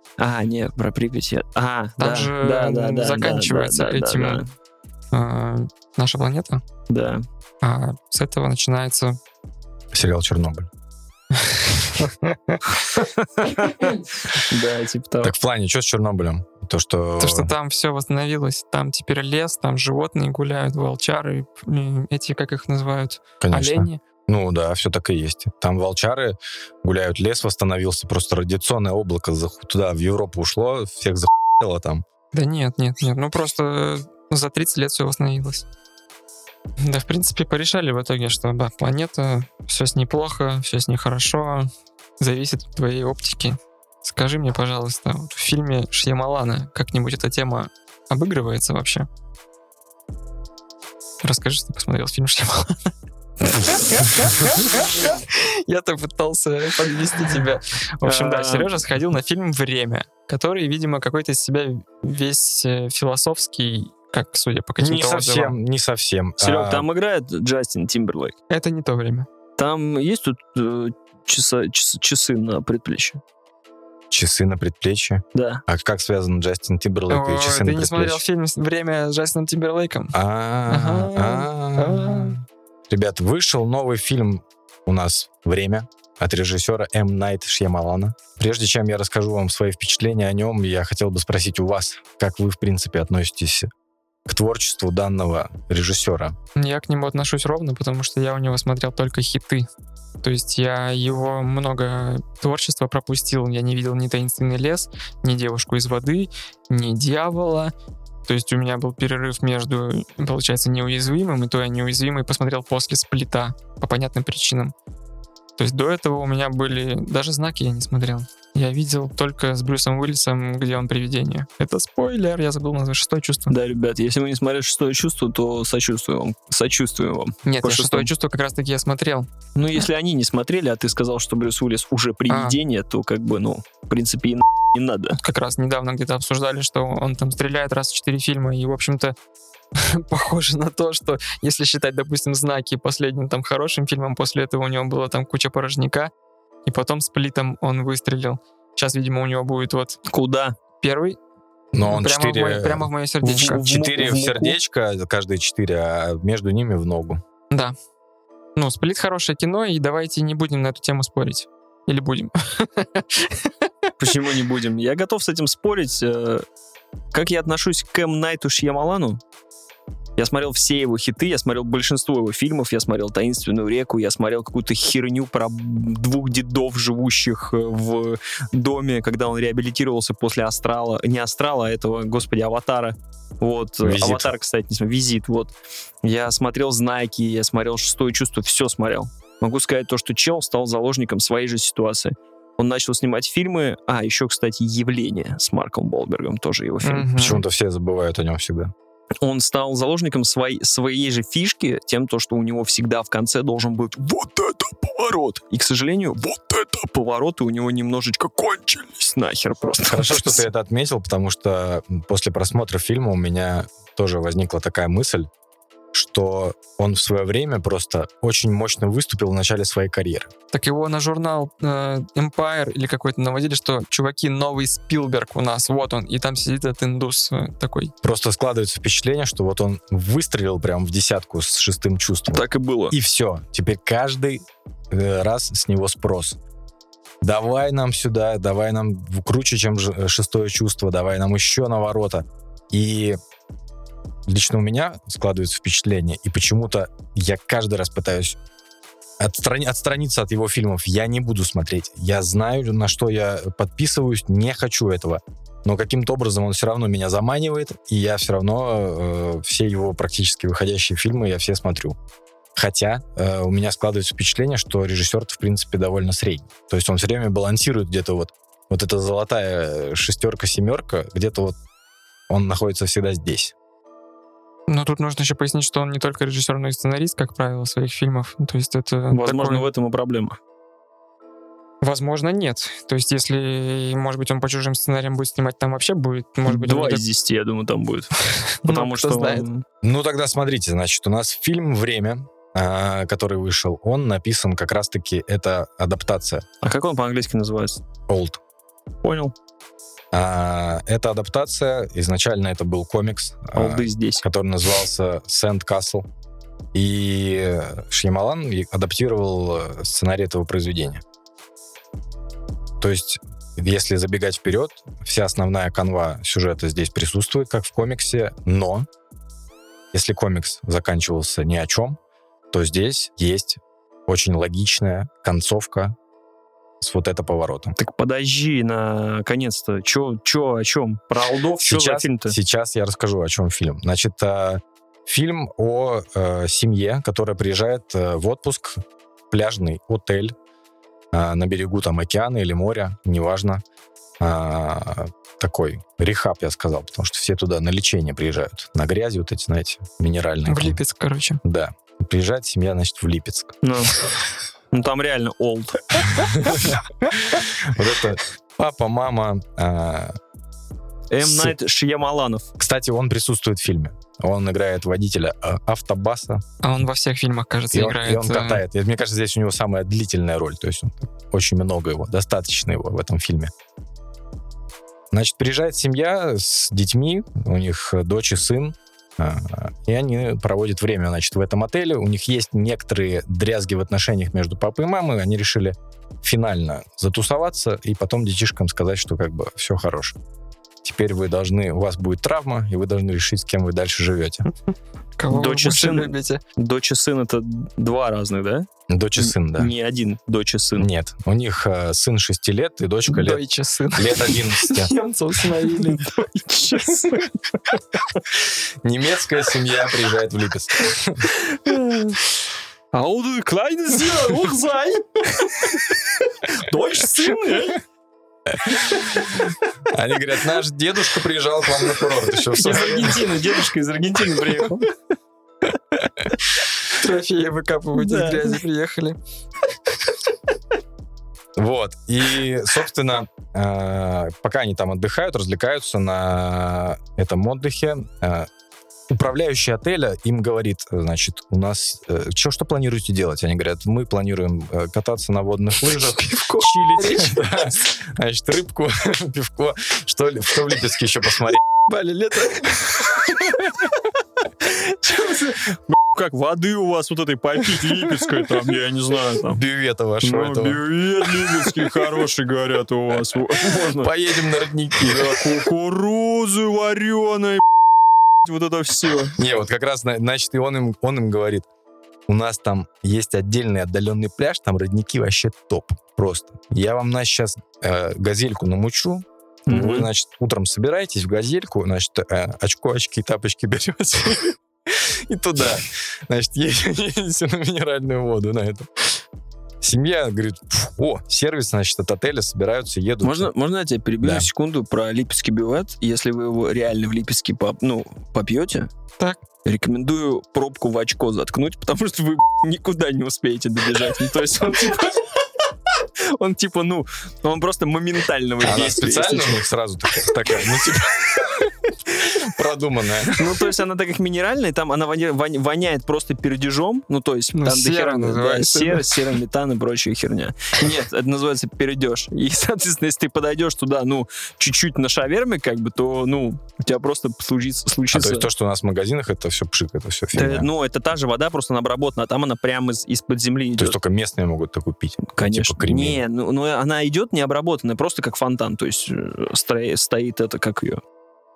А, нет, про Припять. А, Там да, же да, да, да, заканчивается да, да, да, этим э, наша планета, Да. а с этого начинается... Сериал «Чернобыль». Да, типа того. Так в плане, что с Чернобылем? То, что... То, что там все восстановилось, там теперь лес, там животные гуляют, волчары, эти, как их называют, Конечно. олени. Ну да, все так и есть. Там волчары гуляют, лес восстановился, просто радиационное облако туда, в Европу ушло, всех захуело там. Да нет, нет, нет, ну просто за 30 лет все восстановилось. Да, в принципе, порешали в итоге, что да, планета, все с ней плохо, все с ней хорошо, зависит от твоей оптики. Скажи мне, пожалуйста, вот в фильме Шьямалана как-нибудь эта тема обыгрывается вообще? Расскажи, что ты посмотрел фильм Шьямалана. Я-то пытался подвести тебя. В общем, да, А. Сережа сходил на фильм «Время», который, видимо, какой-то из себя весь э, философский, как судя по каким-то Не отзывам. совсем, не совсем. Серег, А, там играет Джастин Тимберлейк. Это не то время. Там есть тут э, часа- час- часы на предплечье? Часы на предплечье. Да. А как связан Джастин Тимберлейк и часы ты на не смотрел предплечье? фильм «Время» с Джастином Тимберлейком? А, а. Ребят, вышел новый фильм у нас «Время» от режиссера М. Найт Шьямалана. Прежде чем я расскажу вам свои впечатления о нем, я хотел бы спросить у вас, как вы, в принципе, относитесь к творчеству данного режиссера. Я к нему отношусь ровно, потому что я у него смотрел только хиты. То есть я его много творчества пропустил. Я не видел ни «Таинственный лес», ни «Девушку из воды», ни «Дьявола». То есть у меня был перерыв между, получается, неуязвимым, и то я неуязвимый посмотрел после сплита по понятным причинам. То есть до этого у меня были... Даже знаки я не смотрел. Я видел только с Брюсом Уиллисом, где он привидение. Это спойлер, я забыл назвать шестое чувство. Да, ребят, если вы не смотрели шестое чувство, то сочувствуем вам. Сочувствуем вам. Нет, я шестое чувство как раз-таки я смотрел. Ну, если они не смотрели, а ты сказал, что Брюс Уиллис уже привидение, то как бы, ну, в принципе, и не надо. Как раз недавно где-то обсуждали, что он там стреляет раз в четыре фильма, и, в общем-то, похоже на то, что если считать, допустим, знаки последним там хорошим фильмом, после этого у него было там куча порожняка, и потом сплитом он выстрелил. Сейчас, видимо, у него будет вот Куда? первый, Но он прямо, в четыре... мое, прямо в мое сердечко. в- в- Четыре в сердечко, каждые четыре, а между ними в ногу. Да. Ну, сплит хорошее кино, и давайте не будем на эту тему спорить. Или будем? Почему не будем? Я готов с этим спорить. Э, Как я отношусь к Эм Найту Шьямалану? Я смотрел все его хиты, я смотрел большинство его фильмов, я смотрел «Таинственную реку», я смотрел какую-то херню про двух дедов, живущих э, в доме, когда он реабилитировался после астрала, не астрала, а этого, господи, аватара. Вот, э, Визит. аватар, кстати, не смотрел, визит, вот. Я смотрел «Знаки», я смотрел «Шестое чувство», все смотрел. Могу сказать то, что чел стал заложником своей же ситуации. Он начал снимать фильмы, а еще, кстати, «Явление» с Марком Болбергом, тоже его фильм. Мгм. Почему-то все забывают о нем всегда. Он стал заложником своей, своей же фишки, тем, то, что у него всегда в конце должен быть вот это поворот. И, к сожалению, вот это повороты у него немножечко кончились нахер просто. Хорошо, что ты это отметил, потому что после просмотра фильма у меня тоже возникла такая мысль, что он в свое время просто очень мощно выступил в начале своей карьеры. Так его на журнал э, Empire или какой-то наводили, что чуваки, новый Спилберг у нас, вот он, и там сидит этот индус э, такой. Просто складывается впечатление, что вот он выстрелил прям в десятку с шестым чувством. Так и было. И все. Теперь каждый э, раз с него спрос. Давай нам сюда, давай нам круче, чем э, шестое чувство, давай нам еще наворота. И лично у меня складывается впечатление, и почему-то я каждый раз пытаюсь отстрани- отстраниться от его фильмов. Я не буду смотреть. Я знаю, на что я подписываюсь, не хочу этого. Но каким-то образом он все равно меня заманивает, и я все равно э, все его практически выходящие фильмы я все смотрю. Хотя э, у меня складывается впечатление, что режиссер в принципе довольно средний. То есть он все время балансирует где-то вот вот эта золотая шестерка семерка где-то вот он находится всегда здесь. Но тут нужно еще пояснить, что он не только режиссер, но и сценарист, как правило, своих фильмов. То есть это Возможно, такой- в этом и проблема. Возможно, нет. То есть если, может быть, он по чужим сценариям будет снимать, там вообще будет, может быть, Два из десяти, я думаю, там будет. так- Потому ну, что... знает. Ну тогда смотрите, значит, у нас фильм «Время», а, который вышел, он написан как раз-таки, это адаптация. А как он по-английски называется? Old. Понял. А, это адаптация, изначально это был комикс, а, Олды здесь. который назывался Sand Castle. И Шьямалан адаптировал э, сценарий этого произведения. То есть, если забегать вперед, вся основная канва сюжета здесь присутствует, как в комиксе, но если комикс заканчивался ни о чем, то здесь есть очень логичная концовка с вот это поворотом. Так подожди, наконец-то. Чё, чё, о чем? Про Алдов? Что за Сейчас, фильм-то? сейчас я расскажу, о чем фильм. Значит, э, фильм о э, семье, которая приезжает э, в отпуск, пляжный отель э, на берегу там океана или моря, неважно. А, такой рехаб, я сказал, потому что все туда на лечение приезжают. На грязи вот эти, знаете, минеральные. В Липецк, короче. Да. Приезжает семья, значит, в Липецк. Ну, ну, там реально олд. Вот это папа, мама. а, М. Найт Шьямаланов. Кстати, он присутствует в фильме. Он играет водителя а, автобаса, А он во всех фильмах, кажется, И он, играет. и он э, катает. И мне кажется, здесь у него самая длительная роль. То есть он- очень много его, достаточно его в этом фильме. Значит, приезжает семья с детьми, у них дочь и сын, и они проводят время, значит, в этом отеле. У них есть некоторые дрязги в отношениях между папой и мамой. Они решили финально затусоваться и потом детишкам сказать, что как бы все хорошо. Теперь вы должны, у вас будет травма, и вы должны решить, с кем вы дальше живете. Кого вы Дочь и больше сын. любите? Дочь и сын это два разных, да? Дочь и сын, да. Не один дочь и сын. Нет, у них э, сын 6 лет и дочка лет, Дойче сын. лет 11. Немцев словили. Немецкая семья приезжает в Липецк. А он kleine Sir, ух, зай. Дочь, сын. Они говорят, наш дедушка приезжал к вам на курорт еще в Из свое время». Аргентины, дедушка из Аргентины приехал. Трофеи выкапывать из грязи приехали. Вот. И, собственно, э, пока они там отдыхают, развлекаются на этом отдыхе, э, управляющий отеля им говорит, значит, у нас... э, Чё, что планируете делать? Они говорят, мы планируем э, кататься на водных лыжах, чилить, значит, рыбку, пивко, что, ли- что в Липецке еще посмотреть. Бали, лето. Как воды у вас вот этой попить липецкой там, я не знаю, там. Бювета вашего Ну, этого. бювет липецкий хороший, говорят, у вас. Можно. Поедем на родники. Да, Кукурузы вареной, вот это все. Не, вот как раз, зна- значит, и он им, он им говорит, у нас там есть отдельный отдаленный пляж, там родники вообще топ, просто. Я вам, значит, сейчас газельку намучу, вы, значит, утром собираетесь в газельку, значит, э, очко, очки, тапочки берете и туда. Значит, едете на минеральную воду на это. Семья говорит, «Фу, о, сервис, значит, от отеля собираются, едут. Можно, можно я тебя перебью Да. секунду про липецкий бювет? Если вы его реально в Липецке поп- ну, попьете, Так. рекомендую пробку в очко заткнуть, потому что вы никуда не успеете добежать. Ну, то есть он типа... Он типа, ну, он просто моментально Она воздействует. если специально у них сразу такая, ну, типа, продуманная. Ну, то есть она так как минеральная, там она воняет просто пердежом, ну, то есть Ну, там сера дохера, сера, да. серометан и прочая херня. Нет, это называется пердеж. И, соответственно, если ты подойдешь туда, ну, чуть-чуть на шаверме, как бы, то, ну, у тебя просто случится... А то есть то, что у нас в магазинах, это все пшик, это все фигня. ну, это та же вода, просто она обработана, а там она прямо из, из-под земли идет. То есть только местные могут такое пить. Конечно. Типа. Не, ну, ну, она идет необработанная, просто как фонтан. То есть э, стоит это, как ее...